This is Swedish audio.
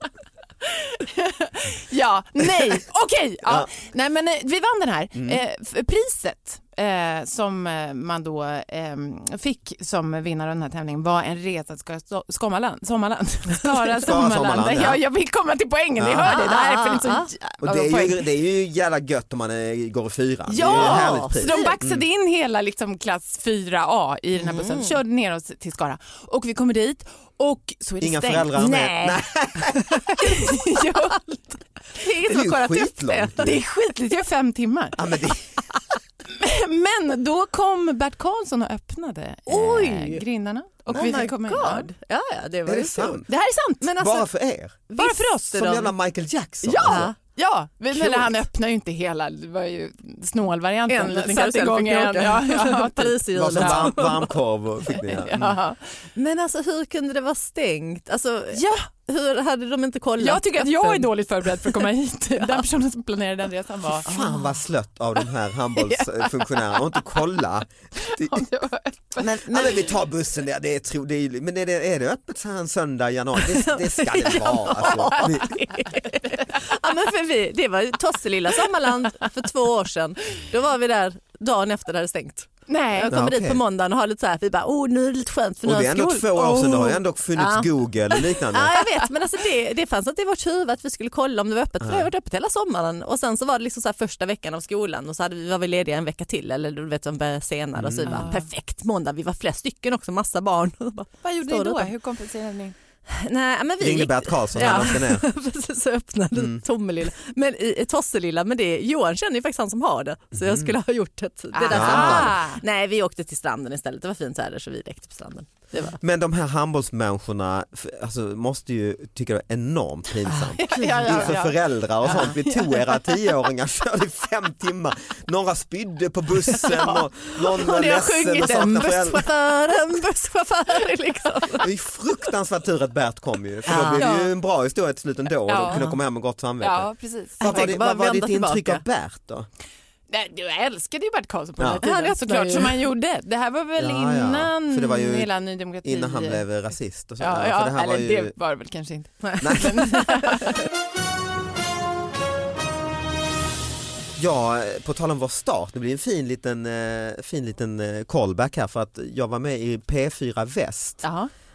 Ja, nej, okej. Ja. Nej men eh, vi vann den här. Mm. Eh, f- priset eh, som eh, man då eh, fick som vinnare av den här tävlingen var en resa till Skara- Sommarland. Sommarland. Skara Sommarland, Sommarland. ja. Ja, jag vill komma till poängen, ni Ja. hör det. Det här är för Ah, ah, liksom, Och det, är ju, det är ju jävla gött om man eh, går i fyran. det är ju ett Ja, härligt pris. Mm. så de baxade in hela liksom klass 4A i den här bussen, Mm. körde ner oss till Skara och vi kommer dit och så är det Inga stängt. föräldrar med. Nej. Jo. det är Det är så ju Skara skitlångt. Det är skitlångt, det är fem timmar. Ja, men det, Men då kom Bert Karlsson och öppnade Oj. Eh, grindarna. Och Oh my fick komma in. god. Ja, ja, det var är det ju kul. sant? Det här är sant. Men alltså, bara för er? bara för oss. Som jävla Michael Jackson. Ja, alltså. ja. Men Coolt. han öppnar ju inte hela, det var ju snålvarianten. En liten Satte karusell igång fick ni en. åka. Ja, ja, Paris i Var som julen. varm, varmkorv och fick ni. ja. Mm. ja. Men alltså hur kunde det vara stängt? Alltså, ja, Hur hade de inte kollat? jag tycker att jag är appen? dåligt förberedd för att komma hit. Den personen som planerade den resan var... Mm. Fan vad slött av de här handbollsfunktionärerna och inte kolla. Det, Men, Ja, men, men vi tar bussen, det, det är, tro, det är, men är det, är det öppet så här en söndag i januari? Det, det ska det vara. Alltså. Ni- ja, men för vi, det var ju Tosselilla Sommarland för två år sedan. Då var vi där dagen efter det hade stängt. Nej. Jag kommer Ja, dit Ah, okej. på måndagen och har lite så här, vi bara, oh nu är det lite skönt för nu Och har det är ändå skol- två år sedan, det har ju Oh. ändå funnits Ja. Google och liknande. Ja, jag vet, men alltså det, det fanns inte i vårt huvud att vi skulle kolla om det var öppet, för det har varit öppet hela sommaren. Och sen så var det liksom så här första veckan av skolan och så hade vi, var vi lediga en vecka till, eller du vet, de började senare. Och så vi Mm. bara, perfekt måndag, vi var flera stycken också, massa barn. Och bara, Vad gjorde ni Står det då? utan- Hur kompenserade ni? Nej, men vi Ringde gick- Bert Karlsson Ja. när han åkte ner. Precis, så öppnade Mm. Tommelilla. Men i, i Tosselilla, men det, Johan känner ju faktiskt han som har det. Så Mm. jag skulle ha gjort det, det där Ah. samtalet. Nej, vi åkte till stranden istället. Det var fint väder så vi lekte på stranden. Det var... Men de här handbollsmänniskorna f- alltså, måste ju tycka det är enormt pinsamt. Ja, ja, ja. Inför föräldrar och sånt. Vi tog era tioåringar körde i fem timmar. Några spydde på bussen och någon var Och ni har ledsen och sjungit en saknade föräldrar. busschaufför, en busschaufför liksom. Det är fruktansvärt tur att Bert kom ju. För då blev det ju en bra historia till slut ändå och Ja. de kunde komma hem med gott samvete. Ja, precis. Vad var, tänker det, bara vad var ditt vända intryck tillbaka. av Bert då? Nej, Jag älskade ju Bert Karlsson på Ja. den här tiden Han älskar såklart ju. som han gjorde. Det här var väl Ja, ja. innan För det var ju hela Ny Demokrati. Innan han blev rasist och så. Ja, för det ja här eller var ju... det var det väl kanske inte. Ja, på tal om vår start, det blir en fin liten, eh, fin liten eh, callback här för att jag var med i P4 Väst Jaha.